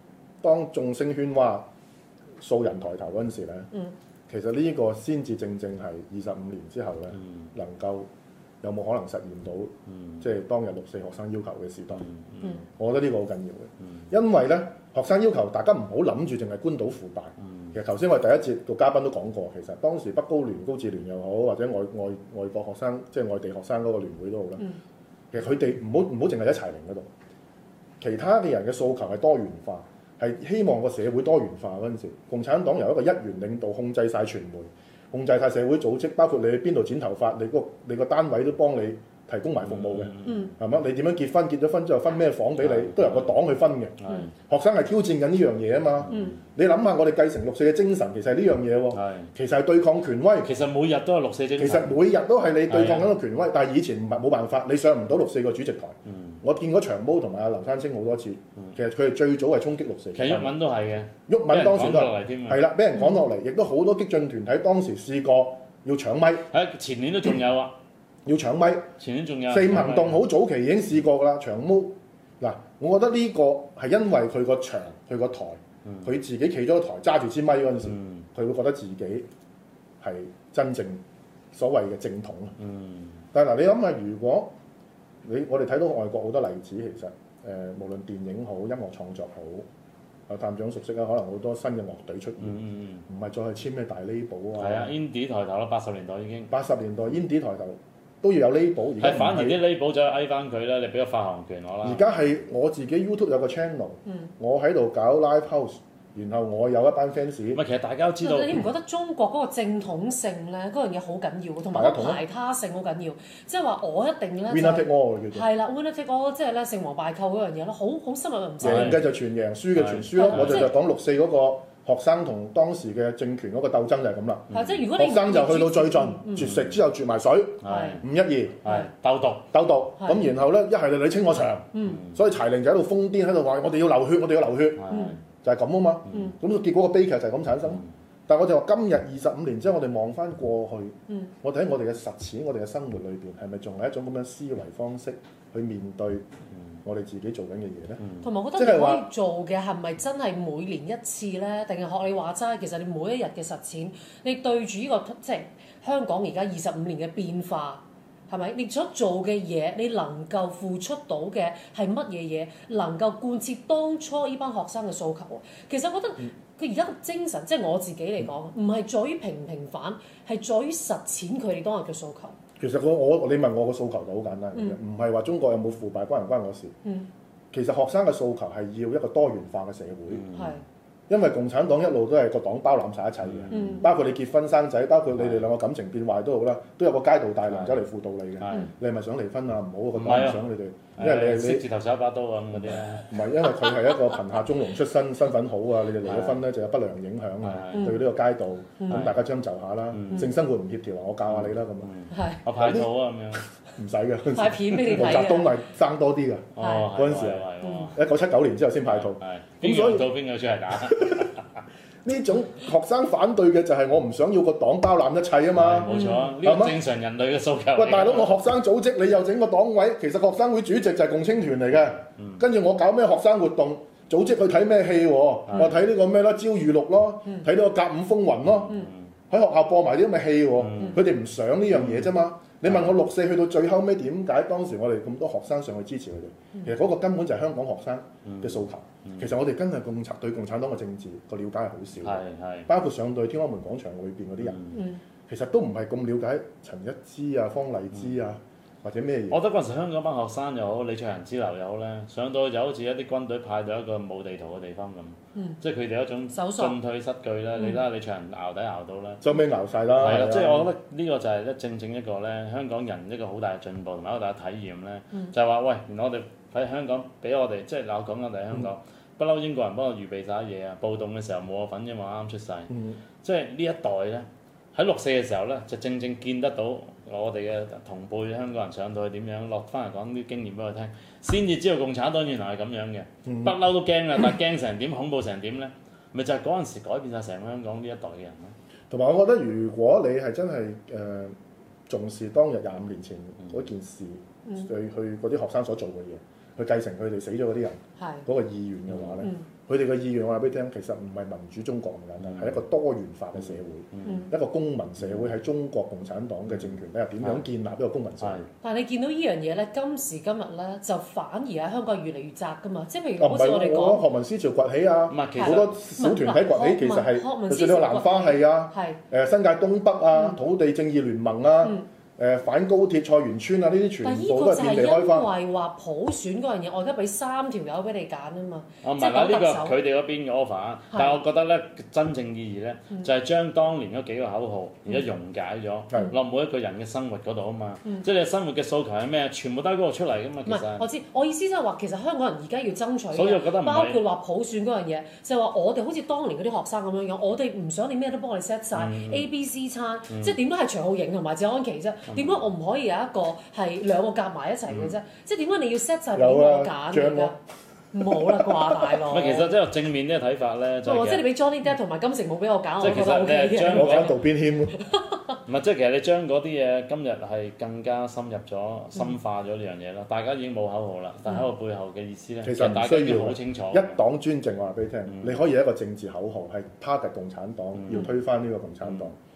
當眾聲喧譁、數人抬頭嗰陣時咧，嗯其實呢個先至正正係二十五年之後咧，嗯能夠有冇可能實現到嗯即係當日六四學生要求嘅時代？嗯嗯嗯我覺得呢個好緊嗯要嘅，因為咧學生要求大家唔好諗住淨係官倒腐敗。嗯其實頭先我哋第一節個嘉賓都講過，其實當時北高聯、高智聯又好，或者外外外國學生即係外地學生嗰個聯會都好啦。嗯其實佢哋唔好唔好淨係一齊零嗰度，其他嘅人嘅訴求係多元化，係希望個社會多元化嗰陣時，共產黨由一個一元領導控制晒傳媒，控制晒社會組織，包括你去邊度剪頭髮，你個你個單位都幫你提供埋服務嘅，嗯係嘛？你點樣結婚？結咗婚之後分咩房俾你，都由個黨去分嘅。係學生係挑戰緊呢樣嘢啊嘛。嗯你諗下，我哋繼承六四嘅精神，其實係呢樣嘢喎，係。其實係對抗權威。其實每日都有六四精哦其神。實每日都係你對抗緊個權威，但係以前唔係冇辦法，你上唔到六四個主席台。嗯我見過長毛同埋阿劉山青好多次嗯，其實佢哋最早係衝擊六四。其實鬱文都係嘅，鬱敏當時俾人趕都落係嚟添啊係啦，俾人趕落嚟，亦都好多激進團體當時試過要搶咪，喺前年都仲有啊，要搶咪。前年仲有四五行動好早期已經試過㗎啦，長毛嗱，我覺得呢個係因為佢個場、佢個台、嗯佢自己企咗個台揸住支咪嗰陣時，嗯佢會覺得自己係真正所謂嘅正統啊。嗯但係嗱，你諗下，如果你我哋睇到外國好多例子，其實誒、呃、無論電影好、音樂創作好，啊探長熟悉啊，可能好多新嘅樂隊出現，嗯嗯唔係、再係簽咩大 label 嗯，係啊啊， ，Indie 抬頭啦，八十年代已經八十年代 indie 抬頭都要有 label，而家係唔反而係啲 label 就嗌翻佢啦，你俾個發行啊權我啦而，家係我自己 YouTube 有個 channel，嗯。我喺度搞 live house，然後我有一班 fans，啊唔係其實大家都知道，你唔覺得中國嗰個正統性咧，嗰樣嘢好緊要，同埋大家嗰同個咯排他性好緊要，即係話我一定咧 winner take 就 all 叫做係啦，winner take all，即係咧成王敗寇嗰樣嘢咯，好好深入唔係深贏嘅就全贏，輸嘅全輸係咯。我就即就係講六四嗰個學生同當時嘅政權嗰個鬥爭就係咁啦。入，即係如果你學生就去到最盡，嗯絕食之後絕埋水，係五一二嗯係鬥毒，鬥毒，係咁然後咧一係就你清我場，嗯所以柴玲就喺度瘋癲喺度話我哋要流血，我哋要流血，嗯係就係咁啊嘛。嗯咁結果個悲劇就係咁產生。但係我就話今日二十五年之後，我哋望翻過去，嗯我哋喺我哋嘅實踐、我哋嘅生活裏邊，係咪仲係一種咁樣思維方式去面對嗯我哋自己做緊嘅嘢咧？同埋我覺即得係你話可以做嘅係咪真係每年一次呢？定係學你話齋，其實你每一日嘅實踐，你對住呢、個即係香港而家二十五年嘅變化，係咪？你所做嘅嘢，你能夠付出到嘅係乜嘢嘢？能夠貫徹當初呢班學生嘅訴求啊！其實我覺得嗯佢而家嘅精神，即係我自己嚟講，唔係在於平唔平反，係在於實踐佢哋當日嘅訴求。其實我我你問我個訴求就好簡單嘅啫，唔嗯係話中國有冇腐敗關唔關我事。嗯，其實學生嘅訴求係要一個多元化嘅社會。嗯係，因為共產黨一路都係個黨包攬晒一切嘅，嗯包括你結婚生仔，包括你哋兩個感情變壞都好啦，都有個街道大娘走嚟輔導你嘅。嗯係你係咪想離婚啊？唔好，個唔係黨啊唔想你嗯哋，因為誒你色你字頭手一把刀啊咁嗰啲啊，唔係因為佢係一個貧下中農出身，身份好啊，你哋離咗婚咧就有不良影響啊，係對呢個街道，嗯咁大家將就下啦嗯，性生活唔協調啊，我教下你啦咁啊，嗯係我派套啊咁樣，唔使 嘅。拍片俾你 毛睇澤東嘅。咪生多啲㗎，哦嗰陣時係係喎一九七九年之後先派套。係咁邊所個用以套邊個出嚟打，呢種學生反對嘅就係我唔想要個黨包攬一切啊嘛。冇錯啊，係呢嘛個正常人類嘅訴求嚟㗎。喂，大佬，我學生組織你又整個黨委，其實學生會主席就係共青團嚟嘅。跟住我搞咩學生活動，組織去睇咩戲喎？我睇呢個咩咯，《焦裕祿》咯，睇呢個《甲午風雲》咯，喺學校播埋啲咁嘅戲喎。佢哋唔想呢樣嘢啫嘛。你問我六四去到最後尾點解當時我哋咁多學生上去支持佢哋？其實嗰個根本就係香港學生嘅訴求。其實我哋根係共產對共產黨嘅政治個了解係好少嘅，係係包括上到天安門廣場裏邊嗰啲人。嗯嗯嗯其實都唔係咁了解陳一之啊、方麗芝啊，或者咩嘢？我覺得嗰陣時香港班學生又好，李卓人之流又好咧，上到去就好似一啲軍隊派到一個冇地圖嘅地方咁，即係佢哋一種嗯搜索進退失據咧。你睇下李卓人熬底熬到咧，收尾熬晒啦。啊係啦，啊即係我覺覺得呢個就係一正正一個咧香港人一個好大嘅進步同埋好大嘅體驗咧，就係話喂，原來我哋喺香港俾我哋即係嗱我講緊我哋喺香港。不嬲英國人幫我預備晒嘢啊！暴動嘅時候冇我份，因為我啱出世。即係呢一代咧，喺六四嘅時候咧，就正正見得到我哋嘅同輩香港人上到去點樣，落翻嚟講啲經驗俾我聽，先至知道共產黨原來係咁樣嘅，不嬲、都驚啊啦，但係驚成點，恐怖成點咧？咪就係嗰陣時改變晒成個香港呢一代嘅人咯。同埋我覺得，如果你係真係誒、呃重視當日廿五年前嗯嗰件事，去去嗰啲學生所做嘅嘢，去繼承佢哋死咗嗰啲人係嗯嗯嗰個意願嘅話咧，佢哋嘅意願我話俾你聽，其實唔係民主中國咁簡嗯單，係一個多元化嘅社會，一個公民社會喺中國共產黨嘅政權底下點樣建立一個公民社會係。但係你見到呢樣嘢咧，今時今日咧就反而喺香港越嚟越窄噶嘛，即係譬如啊，唔好似係我哋我講學民思潮崛起啊，唔係其實好多小團體崛起，其實學係民就思算你話潮蘭花係啊，係誒新界東北啊、土地正義聯盟啊嗯、誒反高鐵菜園村啊，呢啲但全呢部個都就係遍係地因開花。為話普選嗰樣嘢，我而家俾三條友俾你揀啊嘛，我唔即係係啦，講呢個特首佢哋嗰邊嘅 offer，啊但係我覺得咧真正意義咧，就係將當年嗰幾個口號而家溶解咗，係落每一個人嘅生活嗰度啊嘛。即係你生活嘅訴求係咩？全部都喺嗰度出嚟噶嘛，唔其係實。我知，我意思就係話其實香港人而家要爭取所以我覺得嘅，唔係包括話普選嗰樣嘢，就係話我哋好似當年嗰啲學生咁樣樣，我哋唔想你咩都幫我哋 set 晒嗯 A、B、C 餐，即係點都係徐浩瑩同埋謝安琪啫，點解我唔可以有一個係兩個夾埋一齊嘅嗯啫？即係點解你要 set 晒俾有我啊揀，張㗎咯？冇啦啩，大唔佬。係，其實即係正面呢個睇法咧，就喂係哦其即係實你俾 Johnny Depp 同埋金城武俾我揀，即係我覺其實得 O 你 K 係將嘅。我揀渡邊謙，哦唔係，即係其實你將嗰啲嘢今日係更加深入咗、深化咗呢樣嘢啦。大家已經冇口號啦，但喺我背後嘅意思咧，其實唔大家已需經要好嘅清楚。一黨專政，我話俾你嗯聽，你可以有一個政治口號係 target 共產黨，要推翻呢個共產嗯黨。